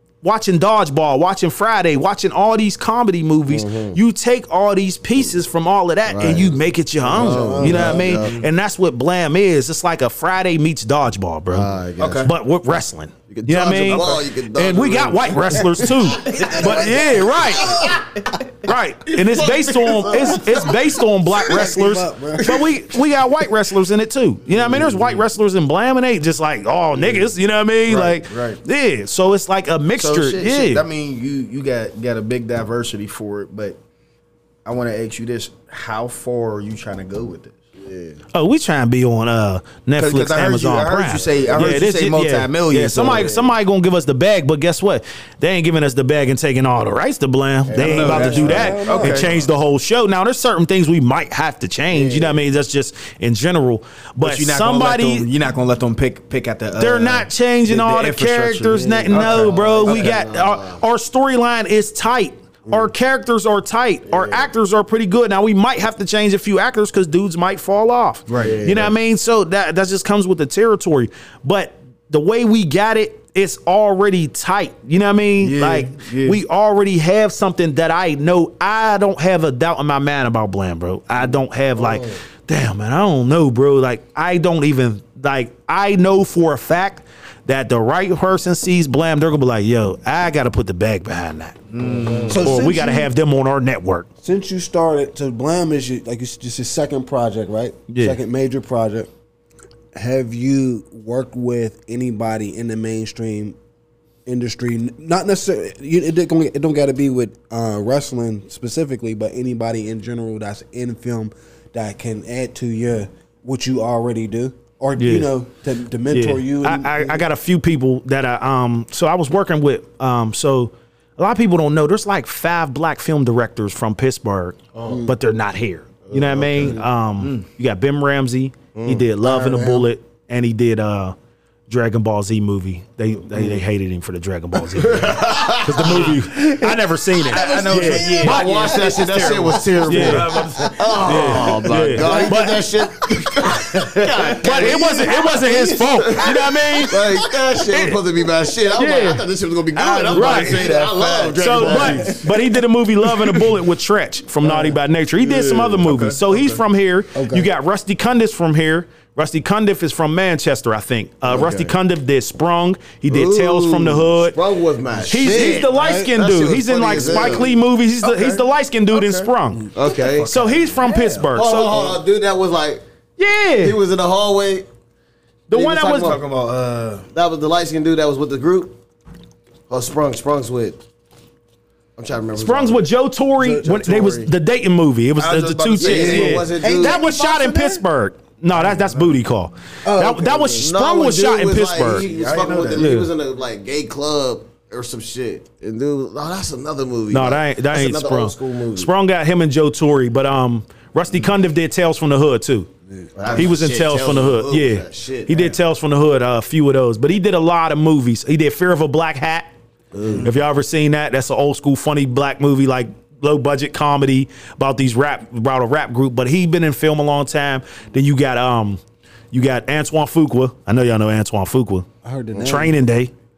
watching Dodgeball, watching Friday, watching all these comedy movies. Mm-hmm. You take all these pieces from all of that and you make it your own. you know what I mean? And that's what Blam is. It's like a Friday meets Dodgeball, bro. I Okay. But with wrestling. You, can know what I mean? ball, you can and we got white wrestlers too. but yeah, right. Right. And it's based on it's it's based on black wrestlers. but we we got white wrestlers in it too. You know what I mean? There's white mm-hmm. wrestlers in Blam and they just like, oh niggas, you know what I mean? Right, like right. yeah. So it's like a So mixture. shit, yeah. shit, I mean, you you got got a big diversity for it, but I want to ask you this: How far are you trying to go with this? Oh, we trying to be on uh Netflix, 'cause heard Amazon you- I heard Prime. you say- I heard you this- say multi-million, Yeah, so- somebody somebody gonna give us the bag, but guess what? They ain't giving us the bag and taking all the rights to Blam. They ain't know, about to do that don't and change the whole show. Now, there's certain things we might have to change. You know what I mean? That's just in general. But, But you're not somebody. gonna let them, you're not gonna let them pick pick at the. Uh, they're not changing the- the all the, infrastructure. characters. Yeah. Nothing. No, Okay. bro. We Okay. got our, our storyline is tight. Our characters are tight. Our actors are pretty good. Now we might have to change a few actors because dudes might fall off. Right. You know what I mean? So that that just comes with the territory. But the way we got it, it's already tight. You know what I mean? Yeah, like yeah. we already have something that I know. I don't have a doubt in my mind about Blam, bro. I don't have like, oh. damn man, I don't know, bro. Like I don't even like. I know for a fact that the right person sees Blam, they're gonna be like, yo, I gotta put the bag behind that, So or we gotta you- have them on our network. Since you started, so Blam is your, like it's just your second project, right? Yeah. Second major project. Have you worked with anybody in the mainstream industry? Not necessarily. You, it don't. It don't got to be with uh, wrestling specifically, but anybody in general that's in film that can add to your what you already do, or Yeah. you know, to, to mentor you. I, and- I, I got a few people that I um so I was working with um so a lot of people don't know there's like five black film directors from Pittsburgh, but they're not here. You know what I mean? Um, you got Ben Ramsey. He did Love and a Bullet, and he did uh Dragon Ball Z movie. They they, they hated him for the Dragon Ball Z movie. because the movie I never seen it. I know. Yeah, Yeah, I watched that shit. That shit was terrible. Yeah. Oh my Yeah. god, he did that shit. but it wasn't it wasn't his fault. You know what I mean? Like that shit was supposed to be my shit. I was like, I thought this shit was gonna be good. I- I was about to say that. I love Dragon So, Ball Z. but but he did a movie "Love and a Bullet" with Treach from Naughty oh. by Nature. He did some other movies. So he's from here. You got Rusty Cundiff from here. Rusty Cundiff is from Manchester, I think. Uh, Rusty Cundiff did Sprung. He did Tales from the Hood. Sprung was my He's, shit. he's the light skinned dude. He's in like Spike. Lee movies. He's the he's the light skinned dude in Sprung. Okay. So he's from Pittsburgh. Hold on, So hold on, dude. That was like yeah, he was in the hallway. the one was that was talking about uh, That was the light skinned dude that was with the group. Oh, Sprung, Sprung's with. I'm trying to remember. Sprung's with Joe Torry. Joe- when Joe they was the dating movie. It was I the, the two chicks. yeah, Yeah, was it Hey, dude- that was shot in Pittsburgh. No, that's that's booty call. that, that was Sprung when was dude shot in was like- Pittsburgh. he was fucking with that. the, he was in a like gay club or some shit. And dude, oh, that's another movie. no, Like, that ain't that that's ain't Sprung. Old school movie. Sprung got him and Joe Torry, but um, Rusty Cundiff did Tales from the Hood too. That's He was in shit, Tales from the Hood. Yeah, shit, he man. did Tales from the Hood. Uh, a few of those, but he did a lot of movies. He did Fear of a Black Hat. If y'all ever seen that, that's an old school funny black movie, like low budget comedy about these rap about a rap group. But he been in film a long time. Then you got um, you got Antoine Fuqua. I know y'all know Antoine Fuqua. I heard the name. Training Day.